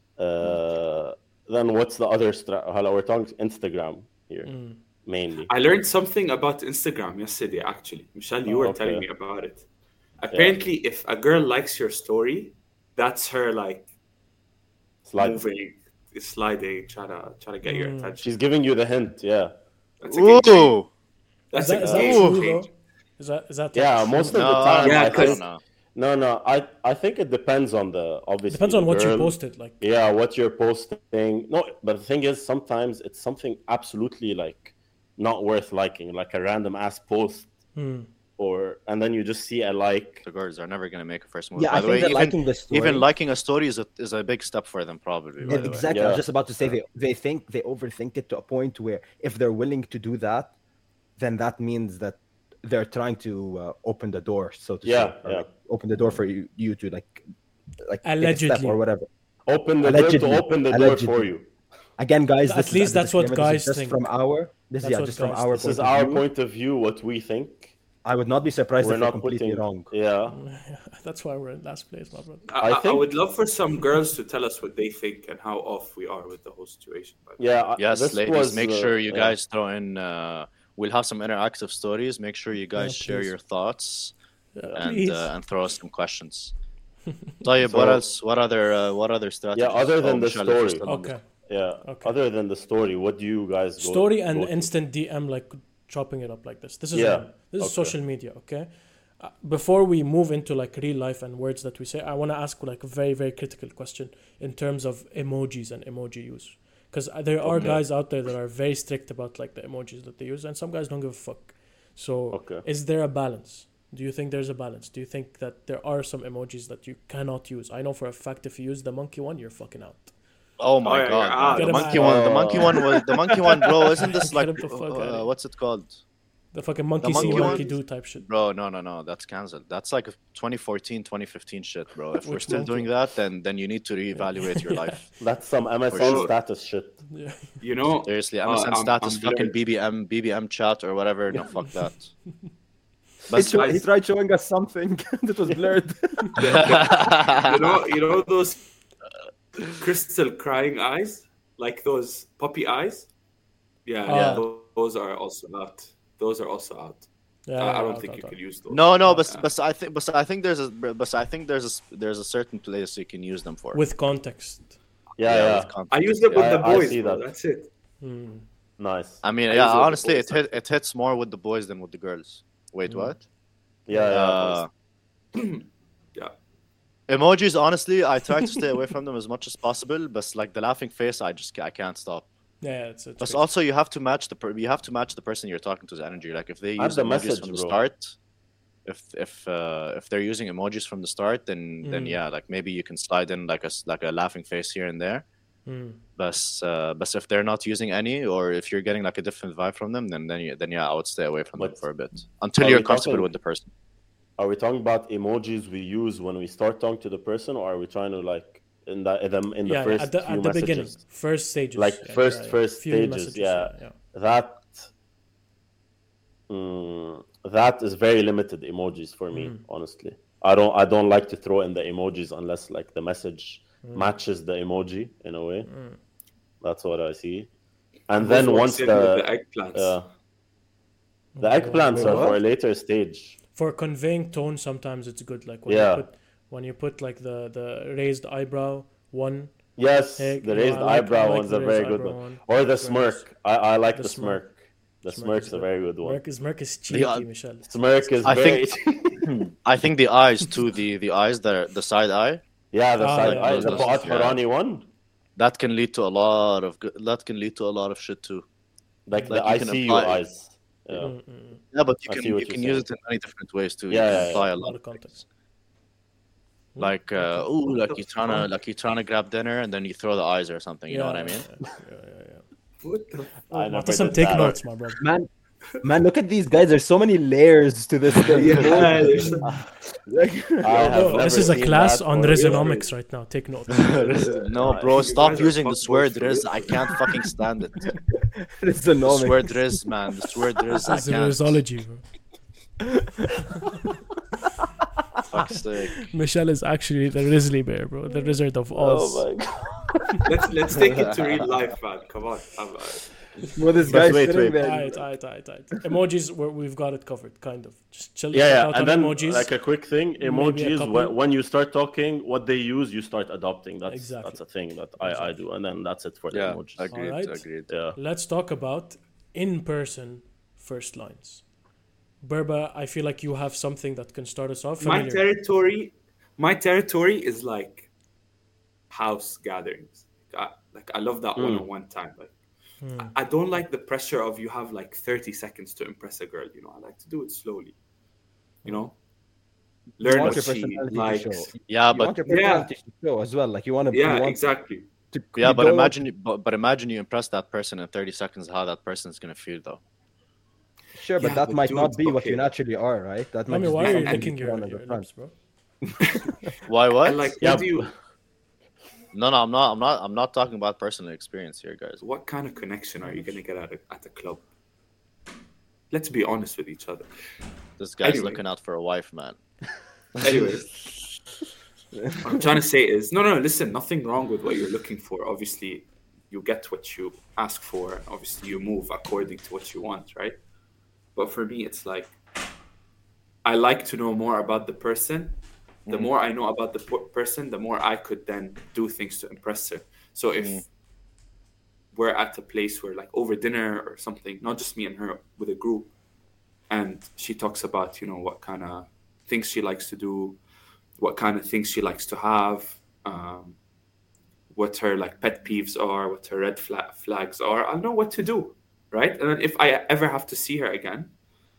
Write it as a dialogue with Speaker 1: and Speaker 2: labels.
Speaker 1: Uh, then what's the other? Stra- Hello, we're talking Instagram here mainly.
Speaker 2: I learned something about Instagram yesterday, actually. Michelle, you
Speaker 1: Oh,
Speaker 2: were
Speaker 1: okay.
Speaker 2: telling me about it. Apparently, if a girl likes your story, that's her like
Speaker 1: It's like
Speaker 2: moving, sliding, trying to try to get your attention.
Speaker 1: she's giving you the hint. Yeah.
Speaker 2: That's a game changer.
Speaker 3: Ooh.
Speaker 4: Is
Speaker 2: That's
Speaker 4: that,
Speaker 2: a
Speaker 4: is that
Speaker 2: game
Speaker 4: true
Speaker 2: changer.
Speaker 4: though? Is that is that
Speaker 1: Oh, Yeah,
Speaker 4: true?
Speaker 1: most of the
Speaker 3: No,
Speaker 1: time.
Speaker 2: Yeah,
Speaker 1: I
Speaker 3: I don't
Speaker 2: because-
Speaker 1: think,
Speaker 3: know.
Speaker 1: no, no. I I think it depends on the obviously.
Speaker 4: depends on
Speaker 1: the
Speaker 4: what you
Speaker 1: girl.
Speaker 4: posted. Like
Speaker 1: Yeah, what you're posting. No, but the thing is, sometimes it's something absolutely like not worth liking, like a random ass post,
Speaker 4: Hmm.
Speaker 1: or and then you just see a like.
Speaker 3: The girls are never gonna make a first move.
Speaker 5: Yeah,
Speaker 3: by
Speaker 5: I
Speaker 3: the
Speaker 5: think
Speaker 3: way,
Speaker 5: that
Speaker 3: even,
Speaker 5: liking the story-
Speaker 3: even liking a story is a, is a big step for them, probably. By the way.
Speaker 5: exactly. I
Speaker 1: Yeah.
Speaker 5: was just about to say they, they think they overthink it to a point where if they're willing to do that, then that means that they're trying to uh, open the door, so to
Speaker 1: Yeah,
Speaker 5: say, or,
Speaker 1: yeah.
Speaker 5: like, open the door for you, you to like like take a step
Speaker 4: Allegedly.
Speaker 5: or whatever.
Speaker 1: Open the door
Speaker 5: Allegedly.
Speaker 1: to open the door for
Speaker 5: Allegedly.
Speaker 1: you.
Speaker 5: Again, guys,
Speaker 4: At
Speaker 5: this is
Speaker 4: least
Speaker 5: a
Speaker 4: that's what
Speaker 5: disclaimer. This
Speaker 4: guys
Speaker 5: is just
Speaker 4: think.
Speaker 5: from our this
Speaker 4: That's
Speaker 5: yeah,
Speaker 4: what
Speaker 5: just from
Speaker 4: guys
Speaker 5: our
Speaker 4: think.
Speaker 1: This is
Speaker 5: point of
Speaker 1: our
Speaker 5: view.
Speaker 1: point of view, what we think.
Speaker 5: I would not be surprised
Speaker 1: We're
Speaker 5: if they're
Speaker 1: not
Speaker 5: completely
Speaker 1: putting
Speaker 5: wrong.
Speaker 1: Yeah,
Speaker 4: that's why we're in last place, my brother.
Speaker 2: I,
Speaker 1: I
Speaker 2: I- I
Speaker 1: think-
Speaker 2: would love for some girls to tell us what they think and how off we are with the whole situation. by the way.
Speaker 1: yeah. I-
Speaker 3: Yes,
Speaker 1: this
Speaker 3: ladies,
Speaker 1: was,
Speaker 3: make
Speaker 1: uh,
Speaker 3: sure you
Speaker 1: yeah.
Speaker 3: guys throw in. Uh, we'll have some interactive stories. Make sure you guys share
Speaker 4: please.
Speaker 3: your thoughts and
Speaker 4: please.
Speaker 3: uh, and throw us some questions. Tayyib, what
Speaker 1: So-
Speaker 3: else? What other uh, what other strategies? oh,
Speaker 1: other than the
Speaker 3: Michelle, if you're
Speaker 1: story.
Speaker 3: still on this-
Speaker 4: Okay.
Speaker 1: Yeah.
Speaker 4: Okay.
Speaker 1: Other than the story, what do you guys go,
Speaker 4: Story and
Speaker 1: go to?
Speaker 4: instant DM, like chopping it up like this. This is
Speaker 1: Yeah,
Speaker 4: um, this is
Speaker 1: okay.
Speaker 4: social media. Okay. Uh, Before we move into like real life and words that we say, I want to ask like a very very critical question in terms of emojis and emoji use, because there are guys out there that are very strict about like the emojis that they use, and some guys don't give a fuck. So,
Speaker 1: Okay.
Speaker 4: is there a balance? Do you think there's a balance? Do you think that there are some emojis that you cannot use? I know for a fact if you use the monkey one, you're fucking out.
Speaker 3: Oh my
Speaker 2: Oh, yeah, yeah, ah,
Speaker 3: god! man.
Speaker 4: Get
Speaker 3: the
Speaker 4: him
Speaker 3: monkey
Speaker 4: out.
Speaker 3: one. The monkey one was the monkey one, bro. Isn't this
Speaker 4: Get
Speaker 3: like
Speaker 4: him the fuck outta
Speaker 3: uh,
Speaker 4: here.
Speaker 3: what's it called?
Speaker 4: The fucking monkey
Speaker 3: monkey
Speaker 4: see,
Speaker 3: one?
Speaker 4: monkey do type shit.
Speaker 3: Bro, no, no, no. That's canceled. That's like a 2014, 2015 shit, bro. If we're
Speaker 4: Which
Speaker 3: still
Speaker 4: monkey?
Speaker 3: doing that, then then you need to reevaluate your life.
Speaker 1: That's some MSN
Speaker 3: sure.
Speaker 1: status shit.
Speaker 2: You know,
Speaker 3: Seriously,
Speaker 2: uh,
Speaker 3: MSN
Speaker 2: I'm-
Speaker 3: status,
Speaker 2: I'm
Speaker 3: fucking
Speaker 2: blurred.
Speaker 3: BBM, BBM chat or whatever. No, fuck that.
Speaker 5: It's
Speaker 3: But
Speaker 5: he tried showing us something that was blurred.
Speaker 2: you know, you know those crystal crying eyes, like those puppy eyes. Yeah,
Speaker 4: Yeah.
Speaker 1: Ah.
Speaker 2: tho- those are also out. Those are also out.
Speaker 4: Yeah,
Speaker 2: I, I don't
Speaker 1: Ah,
Speaker 4: out,
Speaker 2: think
Speaker 4: out,
Speaker 2: you
Speaker 4: out.
Speaker 2: can use those.
Speaker 3: no, no. But
Speaker 2: Yeah.
Speaker 3: but I think but I think there's a but I think there's a s- there's a certain place you can use them for.
Speaker 4: with context.
Speaker 1: Yeah, yeah.
Speaker 3: with content.
Speaker 2: I use them with
Speaker 1: I-
Speaker 2: the
Speaker 1: I
Speaker 2: boys.
Speaker 1: see
Speaker 2: bro,
Speaker 1: that.
Speaker 2: That's it.
Speaker 1: Nice.
Speaker 3: I mean,
Speaker 2: I
Speaker 3: yeah.
Speaker 2: use it with the
Speaker 3: Honestly,
Speaker 2: boys.
Speaker 3: it hit, it hits more with the boys than with the girls.
Speaker 2: Mm.
Speaker 3: Wait, what?
Speaker 1: yeah, yeah.
Speaker 3: Uh,
Speaker 2: Yeah.
Speaker 3: emojis. Honestly, I try to stay away from them as much as possible. But like the laughing face, I just ca- I can't stop.
Speaker 4: Yeah, it's, it's
Speaker 3: But
Speaker 4: crazy.
Speaker 3: also, you have to match the per- you have to match the person you're talking to's energy. Like if they
Speaker 1: And
Speaker 3: use
Speaker 1: the
Speaker 3: emojis
Speaker 1: message,
Speaker 3: from the
Speaker 1: bro.
Speaker 3: start, if if uh, if they're using emojis from the start, then then yeah, like maybe you can slide in like a s- like a laughing face here and there. But uh, but if they're not using any, or if you're getting like a different vibe from them, then then, you, then yeah, I would stay away from them
Speaker 1: But
Speaker 3: for a bit until
Speaker 1: are
Speaker 3: you're
Speaker 1: we
Speaker 3: comfortable
Speaker 1: talking-
Speaker 3: with the person.
Speaker 4: Uh,
Speaker 1: Are we talking about emojis we use when we start talking to the person, or are we trying to like in the in the, in the
Speaker 4: yeah,
Speaker 1: first
Speaker 4: at the,
Speaker 1: few
Speaker 4: at the beginning,
Speaker 1: messages,
Speaker 4: first stages,
Speaker 1: like
Speaker 4: yeah,
Speaker 1: first
Speaker 4: yeah, yeah.
Speaker 1: first
Speaker 4: Few
Speaker 1: stages?
Speaker 4: messages,
Speaker 1: yeah.
Speaker 4: yeah.
Speaker 1: that mm, that is very limited emojis for me,
Speaker 4: Mm.
Speaker 1: honestly. I don't I don't like to throw in the emojis unless like the message
Speaker 4: Mm.
Speaker 1: matches the emoji in a way. That's what I see. And then
Speaker 2: Those
Speaker 1: once
Speaker 2: ones in with the
Speaker 1: the
Speaker 2: eggplants.
Speaker 1: uh, the eggplants are for a later stage.
Speaker 4: For conveying tone, sometimes it's good. Like when
Speaker 1: Yeah.
Speaker 4: you put when you put like the the raised eyebrow one
Speaker 1: Yes,
Speaker 4: Heck,
Speaker 1: the
Speaker 4: no,
Speaker 1: raised
Speaker 4: I like- I
Speaker 1: eyebrow
Speaker 4: like
Speaker 1: one's
Speaker 4: the
Speaker 1: a very
Speaker 4: raised
Speaker 1: good
Speaker 4: eyebrow
Speaker 1: one.
Speaker 4: one.
Speaker 1: Or the
Speaker 4: Whereas-
Speaker 1: smirk. I, I like
Speaker 4: The
Speaker 1: the, smirk. The
Speaker 4: Smirk
Speaker 1: smirk's
Speaker 4: is
Speaker 1: a
Speaker 4: good.
Speaker 1: very good one.
Speaker 4: Merk is Merk is cheeky,
Speaker 3: Yeah.
Speaker 4: Michel.
Speaker 1: Smirk is
Speaker 3: I
Speaker 1: very.
Speaker 3: think- I think the eyes too. The the eyes, the the side eye,
Speaker 1: yeah, the
Speaker 4: Ah,
Speaker 1: side
Speaker 4: yeah.
Speaker 1: eye, the
Speaker 3: Yeah.
Speaker 1: Fuad Harani one.
Speaker 3: that can lead to a lot of good, that can lead to a lot of shit too.
Speaker 1: Like,
Speaker 3: Like you
Speaker 1: the
Speaker 3: can
Speaker 1: ICU
Speaker 3: apply it.
Speaker 1: eyes. Yeah.
Speaker 4: Mm-hmm.
Speaker 3: Yeah, but you
Speaker 1: I
Speaker 3: can
Speaker 1: see what
Speaker 3: you
Speaker 1: you're
Speaker 3: can use it in many different ways too. You
Speaker 1: Yeah,
Speaker 3: can
Speaker 1: yeah, yeah.
Speaker 3: apply a
Speaker 4: A lot
Speaker 3: lot.
Speaker 4: of context.
Speaker 3: Like uh, oh, like you're trying to like you're trying to grab dinner and then you throw the eyes or something. You know what I mean?
Speaker 4: Yeah, yeah, yeah.
Speaker 2: What the
Speaker 1: I never
Speaker 4: Matasam,
Speaker 1: did
Speaker 4: take
Speaker 1: that.
Speaker 4: notes, my brother.
Speaker 5: Man, man, look at these guys. There's so many layers to this thing.
Speaker 2: Yeah, there's-
Speaker 1: I have
Speaker 4: Oh, this
Speaker 1: never
Speaker 4: is a
Speaker 1: seen
Speaker 4: class
Speaker 1: that
Speaker 4: on
Speaker 1: or-
Speaker 4: resonomics right now. Take notes.
Speaker 3: No, bro,
Speaker 2: you
Speaker 3: stop
Speaker 2: guys are
Speaker 3: using
Speaker 2: fuckboys
Speaker 3: this word
Speaker 2: for
Speaker 3: Riz.
Speaker 2: real.
Speaker 3: I can't fucking stand it.
Speaker 5: it's the
Speaker 3: This
Speaker 5: norm.
Speaker 3: word Riz, man. This word Riz, I
Speaker 4: This is
Speaker 3: can't.
Speaker 4: rizology, bro.
Speaker 3: Fuck's sake.
Speaker 4: Michelle is actually the Risley bear, bro. The Wizard of Oz.
Speaker 1: Oh my god.
Speaker 2: let's let's take it to real life, man. Come on. I'm, uh,
Speaker 5: Well, this
Speaker 1: But
Speaker 5: guy's
Speaker 1: wait,
Speaker 5: sitting
Speaker 1: wait.
Speaker 5: there.
Speaker 4: Tight, tight, tight, tight. Emojis, we're, we've got it covered, kind of. Just chill shout
Speaker 1: Yeah, yeah.
Speaker 4: out
Speaker 1: And
Speaker 4: on
Speaker 1: then,
Speaker 4: emojis.
Speaker 1: like a quick thing, emojis.
Speaker 4: couple.
Speaker 1: When, when you start talking, what they use, you start adopting. That's
Speaker 4: Exactly.
Speaker 1: that's a thing that I, I do, and then that's it for the
Speaker 3: Yeah,
Speaker 1: emojis.
Speaker 3: agreed,
Speaker 4: Alright.
Speaker 3: agreed.
Speaker 1: Yeah.
Speaker 4: Let's talk about in-person first lines. Berba, I feel like you have something that can start us off.
Speaker 2: my
Speaker 4: Familiar.
Speaker 2: territory my territory is like house gatherings I, like i love that one-on-one time like I- i don't like the pressure of you have like 30 seconds to impress a girl you know i like to do it slowly you know learn what
Speaker 5: want your
Speaker 2: she
Speaker 5: personality to
Speaker 2: likes
Speaker 5: show.
Speaker 3: Yeah,
Speaker 5: you
Speaker 3: but
Speaker 5: want your
Speaker 2: Yeah.
Speaker 5: personality to show as well. Like you want to.
Speaker 2: yeah
Speaker 5: you want
Speaker 2: exactly
Speaker 5: To,
Speaker 3: Yeah,
Speaker 5: you
Speaker 3: but
Speaker 5: don't want-
Speaker 3: imagine, but, but imagine you impress that person in 30 seconds. How that person's gonna feel though?
Speaker 5: Sure, but
Speaker 2: Yeah,
Speaker 5: that
Speaker 2: but
Speaker 5: might not
Speaker 2: dude,
Speaker 5: be what you
Speaker 2: okay.
Speaker 5: naturally are, right? That
Speaker 4: I
Speaker 5: might
Speaker 4: mean,
Speaker 5: just
Speaker 4: why
Speaker 5: be
Speaker 4: are you
Speaker 5: something
Speaker 4: licking
Speaker 5: put
Speaker 4: your,
Speaker 5: on as a
Speaker 4: your
Speaker 5: front.
Speaker 4: lips, bro?
Speaker 3: Why? What?
Speaker 2: and like
Speaker 1: Yeah.
Speaker 2: what do you
Speaker 3: no, no, I'm not. I'm not. I'm not talking about personal experience here, guys.
Speaker 2: what kind of connection are you going to get at a, at a club let's be honest with each other
Speaker 3: This guy's
Speaker 2: Anyway.
Speaker 3: looking out for a wife, man.
Speaker 2: Anyway, what I'm trying to say is no, no. Listen, nothing wrong with what you're looking for. Obviously, you get what you ask for, and obviously you move according to what you want, right? But for me, it's like I like to know more about the person. The more I know about the per- person, the more I could then do things to impress her. So if we're at a place where, like, over dinner or something, not just me and her with a group, and she talks about you know what kind of things she likes to do what kind of things she likes to have um, what her like pet peeves are what her red fla- flags are i'll know what to do right and then if i ever have to see her again